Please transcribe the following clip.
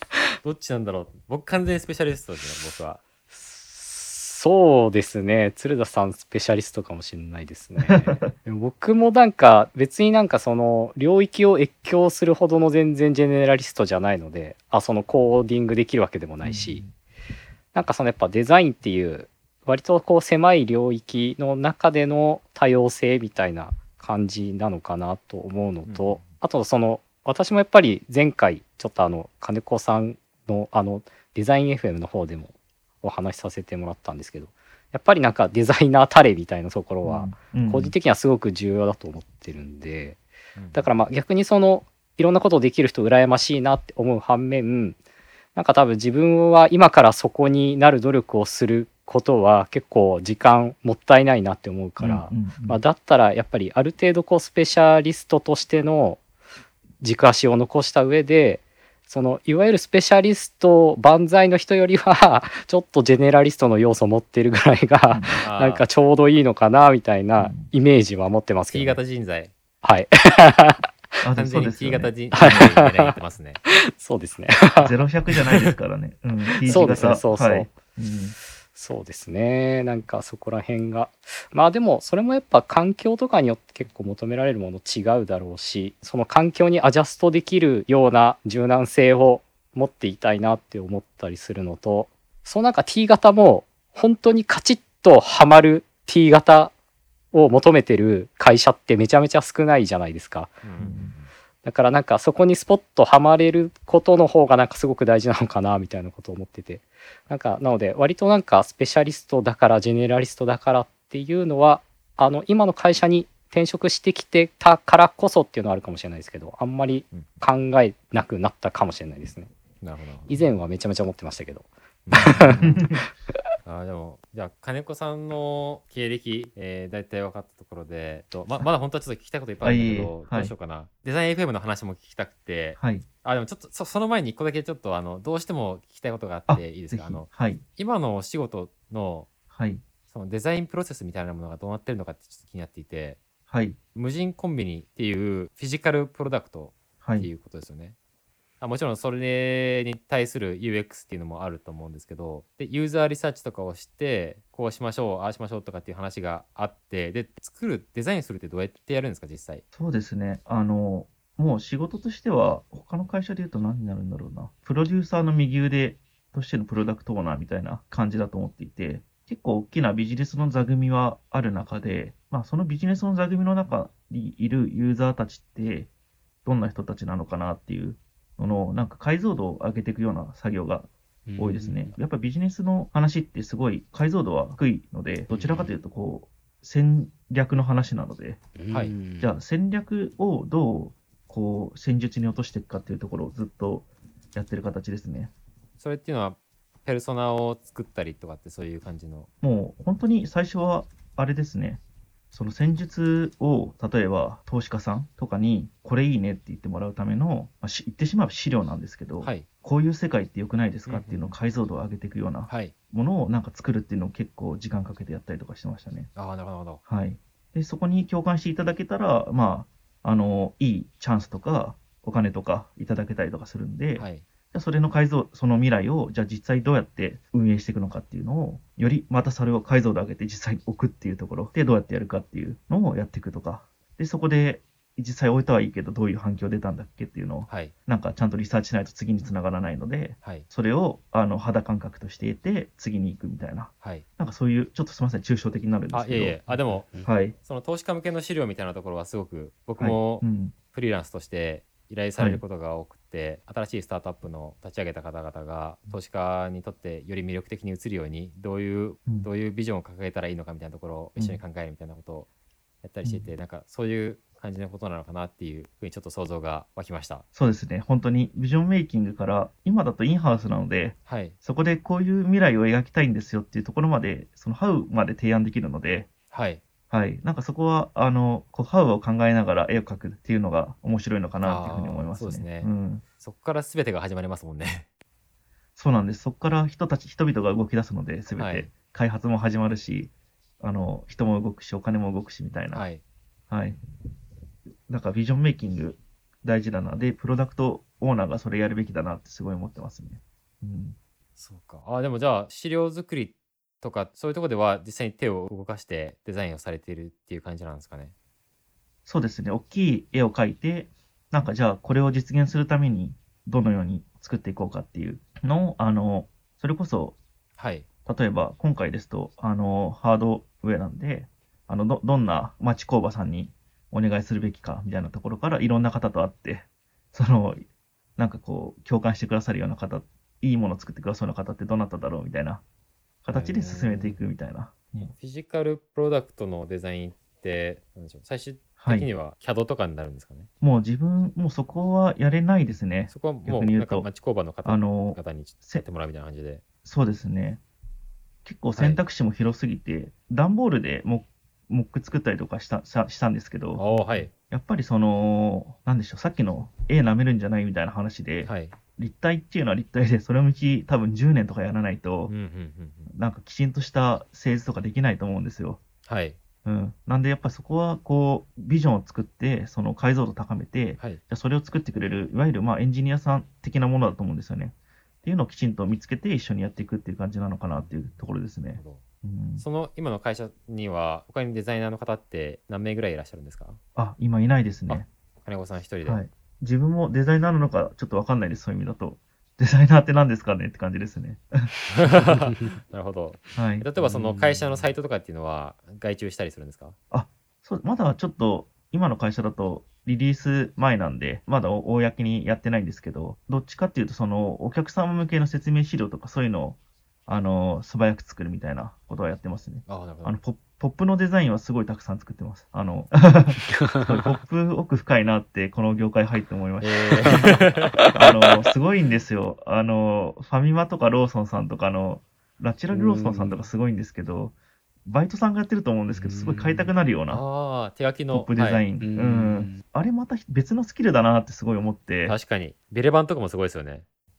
どっちなんだろう僕完全にスペシャリストですね僕はそうですね鶴田さんスペシャリストかもしれないです ねでも僕もなんか別になんかその領域を越境するほどの全然ジェネラリストじゃないのであそのコーディングできるわけでもないし、なんかそのやっぱデザインっていう割とこう狭い領域の中での多様性みたいな感じなのかなと思うのと、うんあとその私もやっぱり前回ちょっとあの金子さんのあのデザイン FM の方でもお話しさせてもらったんですけどやっぱりなんかデザイナータレみたいなところはうん個人的にはすごく重要だと思ってるんで、だかららまあ逆にそのいろんなことをできる人羨ましいなって思う反面なんか多分自分は今からそこになる努力をすることは結構時間もったいないなって思うから、うんうんうんまあ、だったらやっぱりある程度こうスペシャリストとしての軸足を残した上でそのいわゆるスペシャリスト万歳の人よりは ちょっとジェネラリストの要素を持ってるぐらいが、あーなんかちょうどいいのかなみたいなうんイメージは持ってますけ T ど、型人材。はい。 完あでもそ全うでにす T よ型人ね。 材に狙ってますね。そうですね。 0100じゃないですからね。うん、T 字型そうですねそうそうはいうんそうですね。なんかそこら辺が。まあでもそれもやっぱ環境とかによって結構求められるもの違うだろうし、その環境にアジャストできるような柔軟性を持っていたいなって思ったりするのと、そのなんか T 型も本当にカチッとハマる T 型を求めてる会社ってめちゃめちゃ少ないじゃないですか。ううんんだからなんかそこにスポッとはまれることの方がなんかすごく大事なのかなみたいなことを思っててなんかなので割となんかスペシャリストだからジェネラリストだからっていうのはあの今の会社に転職してきてたからこそっていうのはあるかもしれないですけどあんまり考えなくなったかもしれないですねなるほど。以前はめちゃめちゃ思ってましたけどあーでもじゃあ金子さんの経歴、えー、大体分かったところでとままだ本当はちょっと聞きたいこといっぱいあるんだけあいえいどえ、はいどうしようかな、デザイン FM の話も聞きたくてはい。あでもちょっとそその前に1個だけちょっとあのどうしても聞きたいことがあっていいですぜひ。かあのはい。今のお仕事のはい。そのデザインプロセスみたいなものがどうなってるのかってちょっと気になっていてはい。無人コンビニっていうフィジカルプロダクトはってい。いうことですよね。あもちろんそれに対する UX っていうのもあると思うんですけどでユーザーリサーチとかをしてこうしましょうああしましょうとかっていう話があってで作るデザインするってどうやってやるんですか実際そうですね。あの、もう仕事としては、他の会社で言うと何になるんだろうな。プロデューサーの右腕としてのプロダクトオーナーみたいな感じだと思っていて、結構大きなビジネスの座組はある中で、まあそのビジネスの座組の中にいるユーザーたちって、どんな人たちなのかなっていうのの、なんか解像度を上げていくような作業が多いですね。やっぱビジネスの話ってすごい解像度は低いので、どちらかというとこう、戦略の話なので、はいうんじゃあ戦略をどうこう戦術に落としていくかっていうところをずっとやってる形ですね。それっていうのはペルソナを作ったりとかってそういう感じのもう本当に最初はあれですね。その戦術を例えば投資家さんとかにこれいいねって言ってもらうための、まあ、し言ってしまえば資料なんですけど、はいこういう世界って良くないですかっていうのを解像度を上げていくようなはいものをなんか作るっていうのを結構時間かけてやったりとかしてましたね。ああなるほどはい。で、そこに共感していただけたら、まあ、あの、いいチャンスとか、お金とかいただけたりとかするんで、なるほどはいじゃあそれの改造、その未来を、じゃあ実際どうやって運営していくのかっていうのを、よりまたそれを解像度上げて実際に置くっていうところでどうやってやるかっていうのをやっていくとか、で、そこで実際置いたはいいけど、どういう反響出たんだっけっていうのを、はいなんかちゃんとリサーチしないと次につながらないので、はいそれをあの肌感覚として得て、次に行くみたいな、はいなんかそういう、ちょっとすみません、抽象的になるんであすいえけいど、えあでもはい。その投資家向けの資料みたいなところはすごく僕はいもうんフリーランスとして依頼されることが多くて、新しいスタートアップの立ち上げた方々が投資家にとってより魅力的に映るようにどういううんどういうビジョンを掲げたらいいのかみたいなところを一緒に考えるみたいなことをやったりしていて、なんかそういう感じのことなのかなっていうふうにちょっと想像が湧きました。そうですね、本当にビジョンメイキングから、今だとインハウスなので、はい、そこでこういう未来を描きたいんですよっていうところまで、そのハウまで提案できるので、はい、はい、なんかそこは、あの、こうハウを考えながら絵を描くっていうのが面白いのかなっていうふうに思いますあーね。そうですねんそこから全てが始まりますもんね。そうなんです。そこから人たち、人々が動き出すので、すべはてい開発も始まるし、あの、人も動くし、お金も動くしみたいな。はい、はい。なんかビジョンメイキング大事だな。で、プロダクトオーナーがそれやるべきだなってすごい思ってますね。うん、そうかあでもじゃあ資料作りとかそういうところでは実際に手を動かしてデザインをされているっていう感じなんですかね。そうですね。大きい絵を描いて、なんかじゃあこれを実現するためにどのように作っていこうかっていうのを、あの、それこそ、はい、例えば今回ですと、あの、ハードウェアなんで、あの、ど、どんな町工場さんにお願いするべきかみたいなところからいろんな方と会って、その、なんかこう、共感してくださるような方、いいものを作ってくださるような方ってどなただろうみたいな形で進めていくみたいな。フィジカルプロダクトのデザインってなんでしょう最終はい的には CAD とかになるんですかね。もう自分、もうそこはやれないですね。そこはもう逆に言なうんとか町工場の方あの方にやせってもらうみたいな感じで。そうですね。結構選択肢も広すぎて、段ボールでもモック作ったりとかしたしたしたんですけあど、あはいやっぱりその、なんでしょう、さっきの絵舐めるんじゃないみたいな話で、はい。立体っていうのは立体で、それのうち多分10年とかやらないうん、うとんうんうん。なんかきちんとした製図とかできないと思うんですよ。はいうん、なんでやっぱそこはこうビジョンを作ってその解像度高めてじはい。ゃあそれを作ってくれるいわゆるまあエンジニアさん的なものだと思うんですよね。っていうのをきちんと見つけて一緒にやっていくっていう感じなのかなっていうところですなるね。ほどうん、その今の会社には他にデザイナーの方って何名ぐらいいらっしゃるんですかあ今いないですね、金子さん一人で。はい。自分もデザイナーなのかちょっとわかんないですそういう意味だと。デザイナーって何ですかねって感じですね。 なるほど。はい例。えばその会社のサイトとかっていうのは外注したりするんですかそうまだちょっと今の会社だとリリース前なんで、まだ公にやってないんですけど、どっちかっていうと、そのお客様向けの説明資料とかそういうのを、あの、素早く作るみたいなことはやってますね。ああなるほどあの。ポ、ポップのデザインはすごいたくさん作ってます。あの、 すごいポップ奥深いなって、この業界入って思いましえ ーた。あの、すごいんですよ。あの、ファミマとかローソンさんとかの、ラチュラルローソンさんとかすごいんですけど、バイトさんがやってると思うんですけど、すごい買いたくなるような。ああ手書きトッの。プデザイうン、うんんあれまた別のスキルだなってすごい思っはいて、確かに。ベレ版とかもすごいですよね。